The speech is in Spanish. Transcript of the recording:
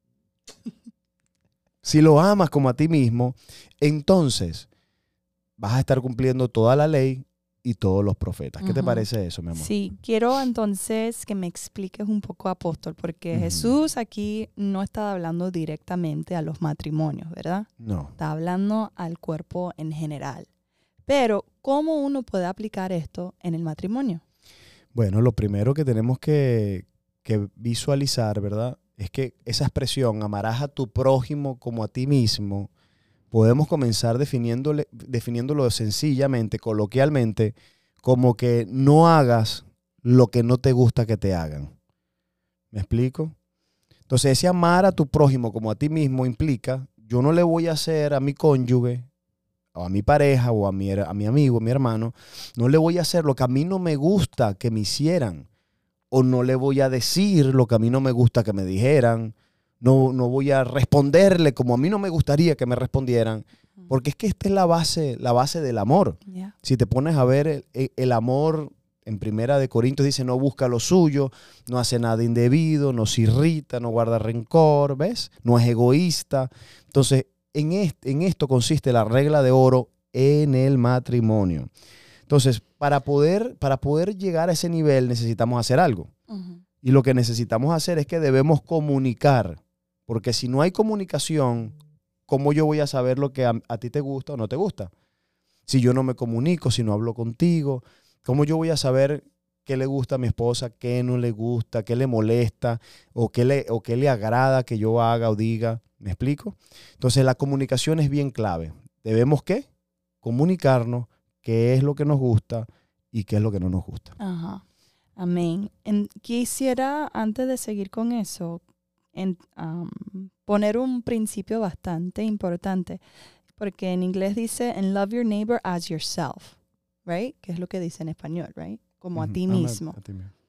Si lo amas como a ti mismo, entonces vas a estar cumpliendo toda la ley y todos los profetas. ¿Qué te parece eso, mi amor? Sí, quiero entonces que me expliques un poco, apóstol, porque. Jesús aquí no está hablando directamente a los matrimonios, ¿verdad? No. Está hablando al cuerpo en general. Pero, ¿cómo uno puede aplicar esto en el matrimonio? Bueno, lo primero que tenemos que, que visualizar, ¿verdad? Es que esa expresión, amarás a tu prójimo como a ti mismo, podemos comenzar definiéndole, definiéndolo sencillamente, coloquialmente, como que no hagas lo que no te gusta que te hagan. ¿Me explico? Entonces, ese amar a tu prójimo como a ti mismo implica, yo no le voy a hacer a mi cónyuge, o a mi pareja, o a mi, a mi amigo, a mi hermano, no le voy a hacer lo que a mí no me gusta que me hicieran. O no le voy a decir lo que a mí no me gusta que me dijeran. No, no voy a responderle como a mí no me gustaría que me respondieran. Porque es que esta es la base, la base del amor. Si te pones a ver el, el- el amor en Primera de Corintios dice no busca lo suyo, no hace nada indebido, no se irrita, no guarda rencor, ¿ves? No es egoísta. Entonces, en, en esto consiste la regla de oro en el matrimonio. Entonces, para poder, para poder llegar a ese nivel necesitamos hacer algo. Y lo que necesitamos hacer es que debemos comunicar. Porque si no hay comunicación, ¿cómo yo voy a saber lo que a, ti te gusta o no te gusta? Si yo no me comunico, si no hablo contigo, ¿cómo yo voy a saber qué le gusta a mi esposa, qué no le gusta, qué le molesta o qué le, o qué le agrada que yo haga o diga? ¿Me explico? Entonces la comunicación es bien clave. Debemos qué? Comunicarnos qué es lo que nos gusta y qué es lo que no nos gusta. Ajá. Amén. En- quisiera, antes de seguir con eso, en- poner un principio bastante importante, porque en inglés dice, and love your neighbor as yourself, right? Que es lo que dice en español, right? Como a ti mismo. a ti mismo.